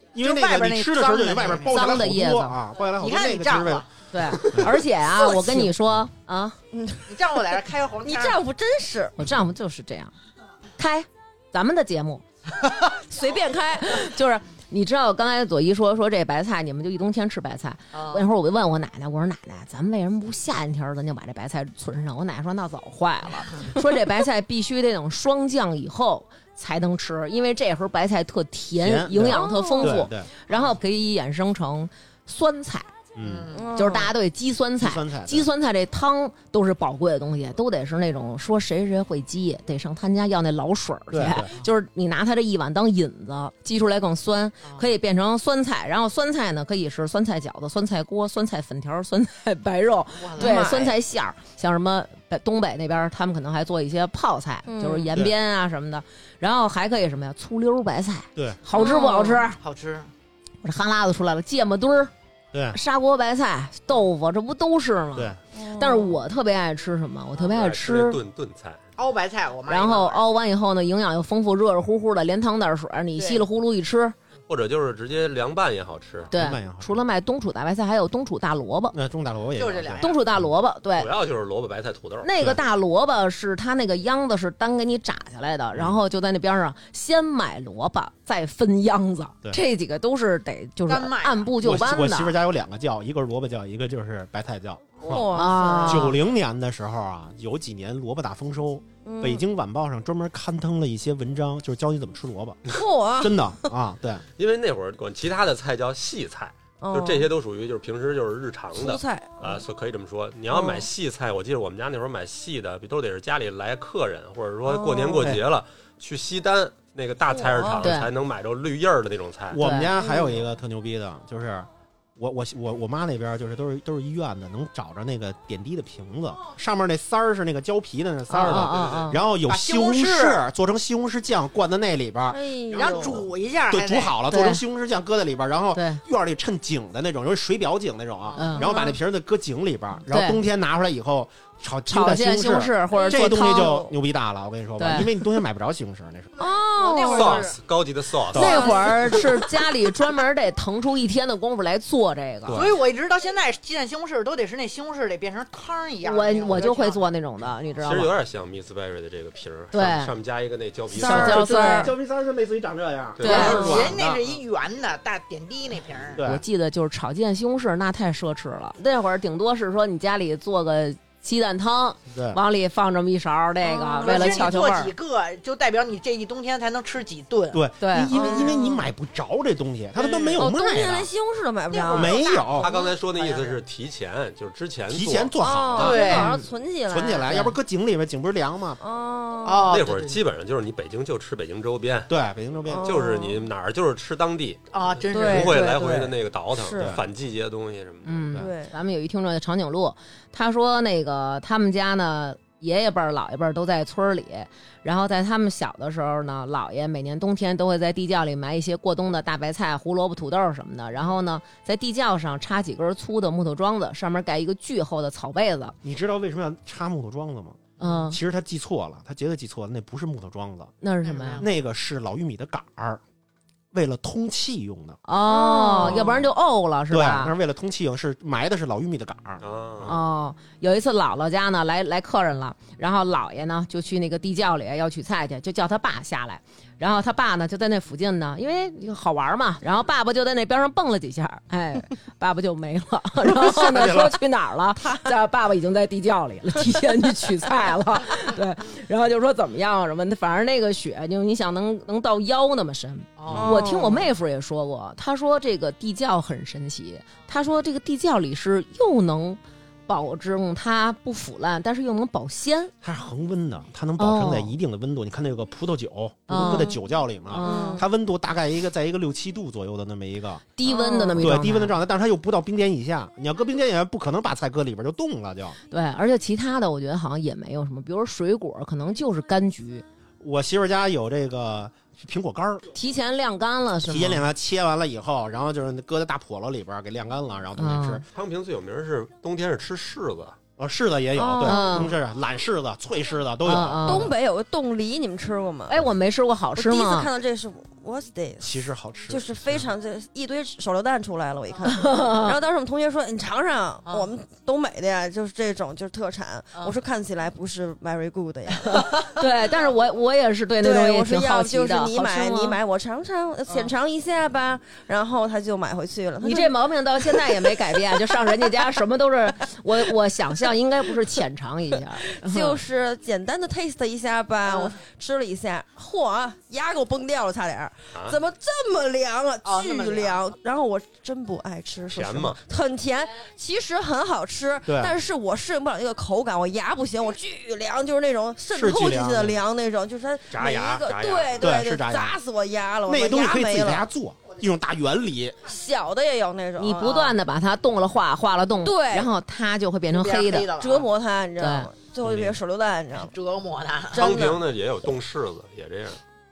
因为就外那个边那你吃的时候就得脏的外边那包下来脏的叶好子多啊，包下来好多你看那你个就是丈为了夫， 对，而且 啊，色我跟你说啊，你丈夫在这儿开个黄你腔儿，丈夫真是我丈夫就是这样，开咱们的节 目随便开，就是。你知道刚才左一说说这白菜，你们就一冬天吃白菜。啊我那会儿我就问我奶奶，我说奶奶，咱们为什么不夏天儿咱就把这白菜存上？我奶奶说那早坏了， 说这白菜必须得等霜降以后才能吃，因为这时候白菜特甜，甜营养特丰对富，对，然后可以衍生成酸菜，嗯，就是大家都得鸡酸鸡菜。酸菜，啊鸡酸菜这汤都是宝贵的东西，都得是那种说谁谁会鸡，得上他家要那老水儿去对对。 就是你拿它这一碗当引子，鸡出来更酸，嗯啊可以变成酸菜。然后酸菜呢，可以是酸菜饺子、酸菜锅、酸菜粉条、酸菜白啊嗯肉，妈对呀，酸菜馅儿。像什么北东北那边儿，他们可能还做一些泡菜，嗯就是延边啊什么的。然后还可以什么呀？醋溜白菜，对，哦好吃不好吃？好吃，我这哈喇子出来了，芥末墩儿、对砂锅白菜、豆腐，这不都是吗？对。哦嗯但是我特别爱吃什么？我特别爱那吃，炖炖菜，熬白菜，我妈然后也熬完以后呢，营养又丰富，热热乎乎的，连汤带水儿，你对稀里呼噜一吃。或者就是直接凉拌也好吃。对凉拌也好，吃除了卖冬储大白菜，还有冬储大萝卜。那中大萝卜也就是有这俩对冬储大萝卜，对主，要就是萝卜、白菜、土豆。那个对大萝卜是它那个秧子是单给你炸下来的，然后就在那边上先买萝卜，再分秧子，对这几个都是得就是单卖的按部就班我我的媳妇儿家有两个窖，一个是萝卜窖，一个就是白菜窖。啊。九零年的时候啊，有几年萝卜大丰收，嗯北京晚报上专门刊登了一些文章，就是教你怎么吃萝卜，嚯，真的啊，对，因为那会儿管其他的菜叫细菜，就这些都属于就是平时就是日常哦蔬的菜啊，，所以可以这么说。你要买细菜，我记得我们家那会儿买细的，都得是家里来客人，或者说过年过节了去西单那个大菜市哦场对才能买着绿叶儿的那种菜。我们家还有一个特牛逼的，就是我我我我妈那边就是都是都是医院的，能找着那个点滴的瓶子，上面那塞儿是那个胶皮的那塞啊儿啊的，啊啊！然后有把西西红红柿柿做成西红柿酱灌在那里边儿，哎呦，然后煮一下，对，煮，好了做对成西红柿酱搁在里边儿，然后对，院儿里衬井的那种，就是水表井那种啊，嗯然后把那瓶子搁井里边儿，然后对冬天拿出来以后炒炒鸡些蛋西西红红柿，柿或者这做东西汤就牛逼大了，我跟你说吧，对因为你冬天买不着西红柿， 那是哦，那会儿就是 sauce 高级的 sauce，那会儿是家里专门得腾出一天的功夫来做这个。所以我一直到现在鸡蛋西红柿都得是那西红柿得变成汤儿一样的那我种，我就就会挺做那种的，你知其道实有吗？点像 Miss Berry 的这个皮儿，对上上面加一个那胶皮丝丝儿胶丝儿皮丝儿就类似于长这样对对然后好。是人软那是的，一圆的大点滴那瓶儿，我对，记得就是炒鸡蛋西红柿，那太奢侈了。那会儿顶多是说你家里做个鸡蛋汤，对，往里放这么一勺这个，哦为了其实翘你翘味做儿几。个，就代表你这一冬天才能吃几顿。对对嗯因因为因为你哦买不着这东西，它他妈没有哦，卖冬天连的，西红柿都买不着，没有他刚才说那意思哎是提前，就是之前提前做啊做好哦的，对先早上存起来，存起来，要不然搁井里面，井不是凉吗？哦哦，那会儿对对基本上就是你北京就吃北京周边，对，北京周边哦就是你哪儿就是吃当地，对啊，真对是不会来回的那个倒腾是，反季节的东西什么的。嗯，对咱们有一听众叫长颈鹿，他说那个他们家呢，爷爷辈儿、姥爷辈儿都在村儿里，然后在他们小的时候呢，姥爷每年冬天都会在地窖里埋一些过冬的大白菜、胡萝卜、土豆什么的，然后呢，在地窖上插几根粗的木头桩子，上面盖一个巨厚的草被子。你知道为什么要插木头桩子吗？嗯其，实他记错了，他绝对记错了，那不是木头桩子，那是什么呀？那个是老玉米的杆儿，为了通气用的，哦，哦要不然就沤了是对，吧？那是为了通气用，是埋的是老玉米的杆儿。啊，哦，有一次姥姥家呢来来客人了，然后姥爷呢就去那个地窖里要取菜去，就叫他爸下来，然后他爸呢就在那附近呢，因为好玩嘛，然后爸爸就在那边上蹦了几下，哎，爸爸就没了，然后呢说去哪儿了？ 叫爸爸已经在地窖里了，提前去取菜了，对，然后就说怎么样什么的，反正那个雪就你想能能到腰那么深，哦我听我妹夫也说过，他说这个地窖很神奇。他说这个地窖里是又能保证它不腐烂，但是又能保鲜。它是恒温的，它能保证在哦一定的温度。你看那有个葡萄酒，不是搁在酒窖里吗？嗯，它温度大概一个在一个六七度左右的那么一个，低温的那么一对种低温的状态，但是它又不到冰点以下。你要搁冰点以下，不可能把菜搁里边就冻了就。对，而且其他的我觉得好像也没有什么，比如说水果可能就是柑橘，我媳妇儿家有这个苹果干儿，提前晾干了是吗？提前晾干，切完了以后，然后就是搁在大笸箩里边儿给晾干了，然后冬天吃嗯。昌平最有名是冬天是吃柿子，呃，柿子也有，对，哦冬柿、啊懒柿子、脆柿子都嗯有。嗯东北有个冻梨，你们吃过吗？哎，我没吃过，好我吃第一次吗看？到这是 What's this？其实好吃，就是非常这一堆手榴弹出来了，我一 看，然后当时我们同学说你尝尝，嗯啊我们东北的呀，就是这种就是特产。我说看起来不是 very good 呀，对，但是我我也是对 那东西对，我也说挺要好不奇就的。是你好买吃吗嗯你，买我尝尝，呃浅尝一下吧。然后他就买回去了。他你说这毛病到现在也没改变，就上人家家什么都是我我想象应该不是浅尝一下， 嗯就是简单的 taste 一下吧，嗯我吃了一下，嚯，牙给我崩掉了，差点儿啊，怎么这么凉啊？哦巨那么凉！然后我真不爱吃，说甜实话吗？很甜，其实很好吃，嗯对但是我适应不了那个口感，我牙不行，我巨凉，就是那种渗透进去的是巨凉那种，就是它炸每一牙个炸牙对对对，是炸牙砸死我牙了，我那个东西牙可以自没己在了。家做，一种大原理。小的也有那种，啊你不啊断的把它冻了化，化了冻，对然后它就会变成变黑黑的。的了啊嗯折磨它，你知道吗？最后就变成手榴弹，你知道吗？折磨他。昌真的平呢也有冻柿子，也这样